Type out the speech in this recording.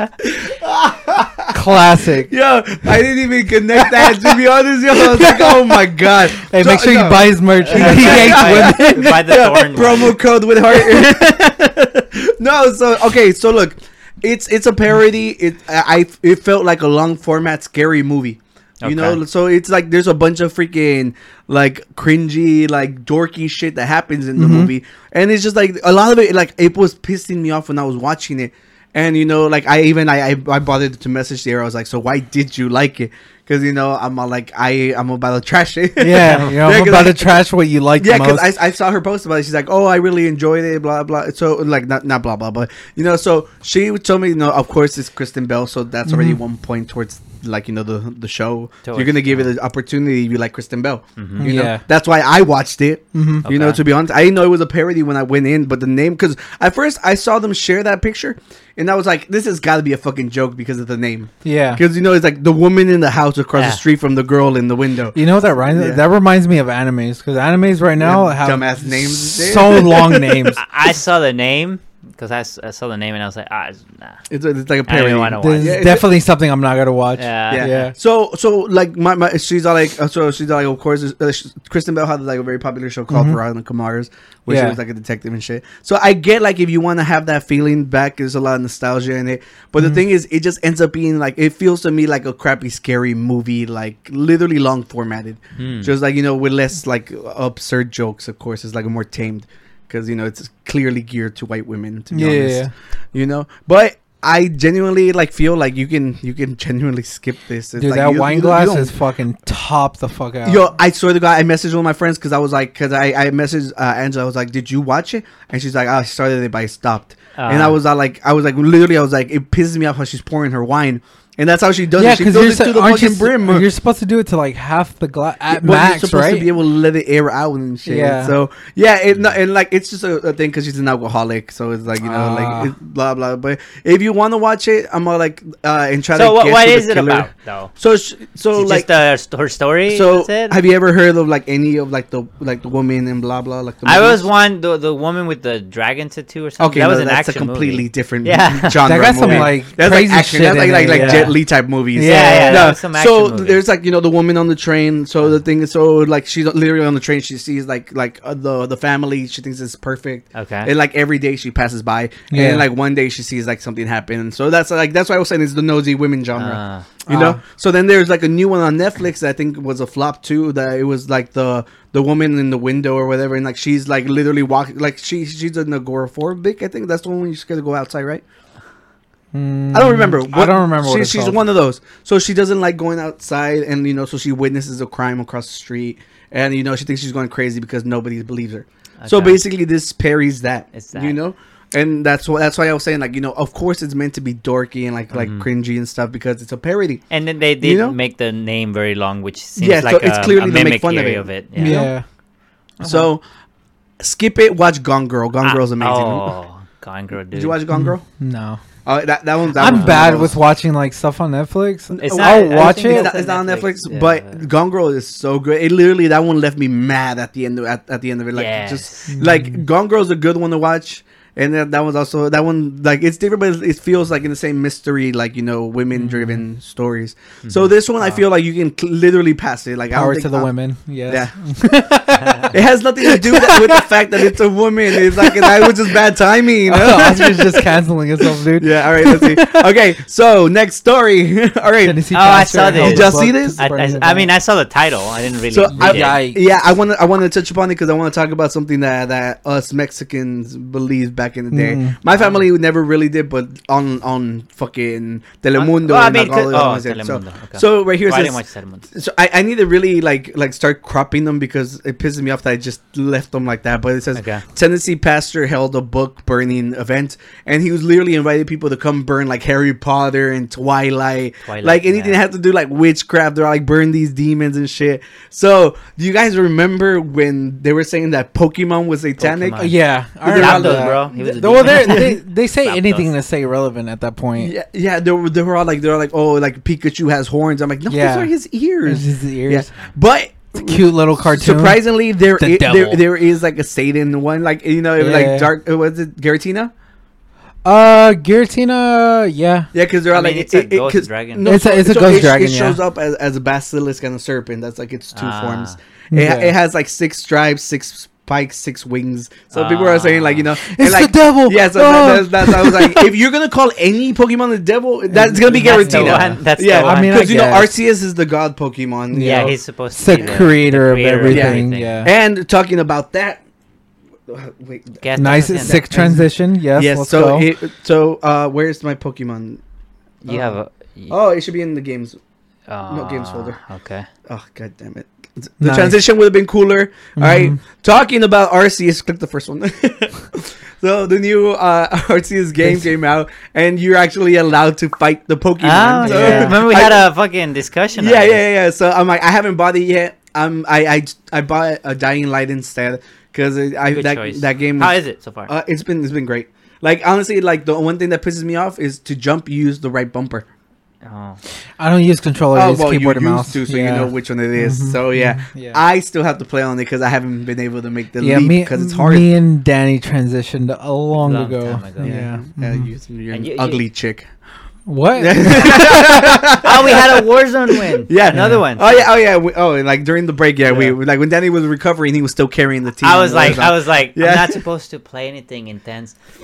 Classic. Yo, I didn't even connect that. to be honest, yo, I was like, oh my god. Hey, make So- sure you no. buy his merch. He By- hates women. By the thorn. one. promo code with heart. no, so okay, so look, it's it's a parody. It I I- it felt like a long format scary movie. You know, Okay. so it's like there's a bunch of freaking like cringy, like dorky shit that happens Mm-hmm. in the movie, and it's just like a lot of it. Like it was pissing me off when I was watching it, and you know, like I even I I, I bothered to message there. I was like, so why did you like it? Because you know, I'm all like I I'm about to trash it. Yeah, you know, I'm 'cause about I- to trash what you like yeah, the because most. I, I saw her post about it. She's like, "Oh, I really enjoyed it." Blah blah. So like, not not blah blah, but you know. So she would tell me, you know, of course it's Kristen Bell, so that's already Mm-hmm. one point towards like you know the the show. Towards- You're gonna give it an opportunity. if You like Kristen Bell, you know. Yeah. Mm-hmm. That's why I watched it. You know, Mm-hmm. Okay. to be honest, I didn't know it was a parody when I went in, but the name because at first I saw them share that picture, and I was like, "This has got to be a fucking joke because of the name." yeah. Because you know, it's like the woman in the house across Yeah. the street from the girl in the window. You know what that reminds Yeah. that reminds me of animes because animes right now Yeah, have dumbass names. so long names. I- I saw the name because I, s- I saw the name and I was like, ah, it's- nah. It's, it's like a I don't parody. even want to watch. Oh, This Yeah, is it's- definitely something I'm not gonna watch. Yeah. yeah. Yeah. So so like my, my she's all like uh, so she's all like of course uh, sh- Kristen Bell had like a very popular show called Veronica Mars where she Mm-hmm. Yeah. was like a detective and shit. So I get like if you want to have that feeling back, there's a lot of nostalgia in it. But Mm-hmm. the thing is, it just ends up being like it feels to me like a crappy scary movie, like literally long formatted, just like you know with less like absurd jokes. Of course, it's like more tamed because you know it's clearly geared to white women. To be Yeah, yeah, honest yeah. you know but i genuinely like feel like you can you can genuinely skip this it's Dude, like that you- wine you- you glass don't- is fucking top the fuck out. Yo, I swear to God, I messaged one of my friends because I was like, because I, I messaged uh, Angela, I was like, did you watch it? And she's like, "Oh, I started it, but I stopped. and I Ah. Uh. was uh, like, I was like, literally, I was like, it pisses me off how she's pouring her wine, and that's how she does yeah, it. She because fills you're, it to su- the aren't you fucking s- brim. you're supposed to do it to like half the glass at Well, max, you're supposed right? to be able to let it air out and shit. Yeah. So yeah, it, no, and like it's just a, a thing because she's an alcoholic, so it's like you know, Ah. like it, blah blah. But if you want to watch it, I'm all like uh, and try So to. what, guess what who the is it killer- about though? So sh- so It's like just uh, st- her story. so that's it? have you ever heard of like any of like the like the woman and blah blah like the I was movies? one the the woman with the dragon tattoo or something. Okay, that no, was an that's a action movie. completely different Yeah. genre. That got some, movie. like, that's crazy like action. shit That's like in like, it, like yeah. Jet Li type movies. Yeah, yeah, that No, was some so action movie. Uh-huh. there's like you know the woman on the train. So the thing is, so like she's literally on the train. She sees like like uh, the the family. She thinks it's perfect. Okay. And like every day she passes by, and Yeah. then, like one day she sees like something happen. So that's like that's why I was saying it's the nosy women genre. Ah. You Ah. know. So then there's like a new one on Netflix that I think was a flop too. That it was like the the woman in the window or whatever, and like she's like literally walking, like she she's an agoraphobic. I think that's the one when you're scared to go outside, right? I don't remember. Hmm. I don't remember what she- it's she's called. one of those. So she doesn't like going outside, and you know, so she witnesses a crime across the street, and you know, she thinks she's going crazy because nobody believes her. So Okay. basically, this parries that. It's You that. know, and that's why that's why I was saying like you know of course it's meant to be dorky and like Mm-hmm. like cringy and stuff because it's a parody. And then they did know? make the name very long, which seems Yeah, so like it's a, clearly a to make mimicry fun of it. of it. Yeah. Uh-huh. So skip it, watch Gone Girl. Gone Girl's amazing. Ah, Oh, Gone Girl, dude. Mm-hmm. Did you watch Gone Girl? No. Oh, that that one. That I'm one's bad one of with those. watching like stuff on Netflix. It's not- I'll I don't watch think It's it. not, it's not on Netflix, Netflix, but yeah. Gone Girl is so good. It literally that one left me mad at the end. Of, at, at the end of it, like Yes. just like Gone Girl's a good one to watch, and that, that was also that one like it's different, but it feels like in the same mystery, like you know, women driven stories. So this one, I feel like you can cl- literally pass it. Like I don't Power think to the I'm- women. Yes. Yeah. it has nothing to do that- with the fact that it's a woman. It's like that was just bad timing. You know? Oscar's just canceling himself, dude. Yeah. All right. Let's see. Okay. So next story. all right. Tennessee Oh, I pastor saw helped this. Did y'all see plug this? to I, spread I, the I mean, I saw the title. I didn't really. So I, read it. Yikes. yeah, I want to I want to touch upon it because I want to talk about something that that us Mexicans believed back in the day. Mm. My family never really did, but on on fucking Telemundo. Oh, I and, mean, like, all the oh, ones that- so, Telemundo, okay. so right here Well, I it didn't watch says. that one. So I, I need to really like like start cropping them because it pisses me off that I just left them like that. But it says Okay. Tennessee pastor held a book burning event and he was literally invited people to come burn like Harry Potter and Twilight, Twilight, like anything yeah. that had to do like witchcraft. They're like burn these demons and shit. So do you guys remember when they were saying that Pokemon was satanic? Pokemon. Uh, Yeah, I They're remember Zapdos, that. bro. He was a Th- well, demon. they're- they they say Zapdos. anything to stay relevant at that point. Yeah, yeah, they were they were all like they're like oh like Pikachu has horns. I'm like no, Yeah. those are his It's ears. just the Yeah, ears. but Cute little cartoon. Surprisingly, there, The i- there devil. there is like a Satan one, like you know, it was Yeah. like dark. uh, Was it Garatina? Uh, Giratina. Yeah. Yeah, because they're all I mean, like it's a it- it- ghost 'cause- dragon. It's a- it's a ghost it, sh- dragon, It shows yeah. up as, as a basilisk and a serpent. That's like its two Ah. forms. It, Yeah. it has like six stripes, six spikes, six wings. So Ah. people are saying like you know, and, It's the like, devil! Yeah, so Ah! that, that's, that's I was like, if you're gonna call any Pokemon the devil, that's gonna be That's the Garatina. one- that's the yeah, one. I mean, I because you know guess. Arceus is the god Pokemon. you Yeah, know? he's supposed It's to the be the creator of creator of everything. everything. Yeah. And talking about that, wait, Get Nice, that. sick transition. Yes. yes. let's so go. it, so uh, where's my Pokemon? You have a. y- Oh, it should be in the games. uh, games folder. Okay. Oh god damn it! The Nice. transition would have been cooler. All right. Talking about Arceus, click the first one. so the new uh, Arceus game came out, and you're actually allowed to fight the Pokemon. Oh, So- yeah. Remember we had I- a fucking discussion. on yeah, this. yeah, yeah. So I'm like, I haven't bought it yet. Um, I I, I bought a Dying Light instead because I Good that choice. that game. How was- is it so far? Uh, it's been it's been great. Like honestly, like the one thing that pisses me off is to jump you use the right bumper. oh. I don't use controller. I Oh use well, you keyboard used and mouse. to, so yeah. Mm-hmm. you know which one it is. So yeah. yeah. I still have to play on it because I haven't been able to make the yeah, leap me, because it's hard. me and Danny transitioned a long, Long ago. time ago. Yeah. Mm-hmm. Yeah, you, you're an And you- you- ugly chick. What? oh, we had a Warzone win. Yeah, another one. Oh yeah, oh yeah, we, oh and, like during the break, yeah, Yeah. we like when Danny was recovering, he was still carrying the team. I was like, I was like, Yeah. I'm not supposed to play anything intense.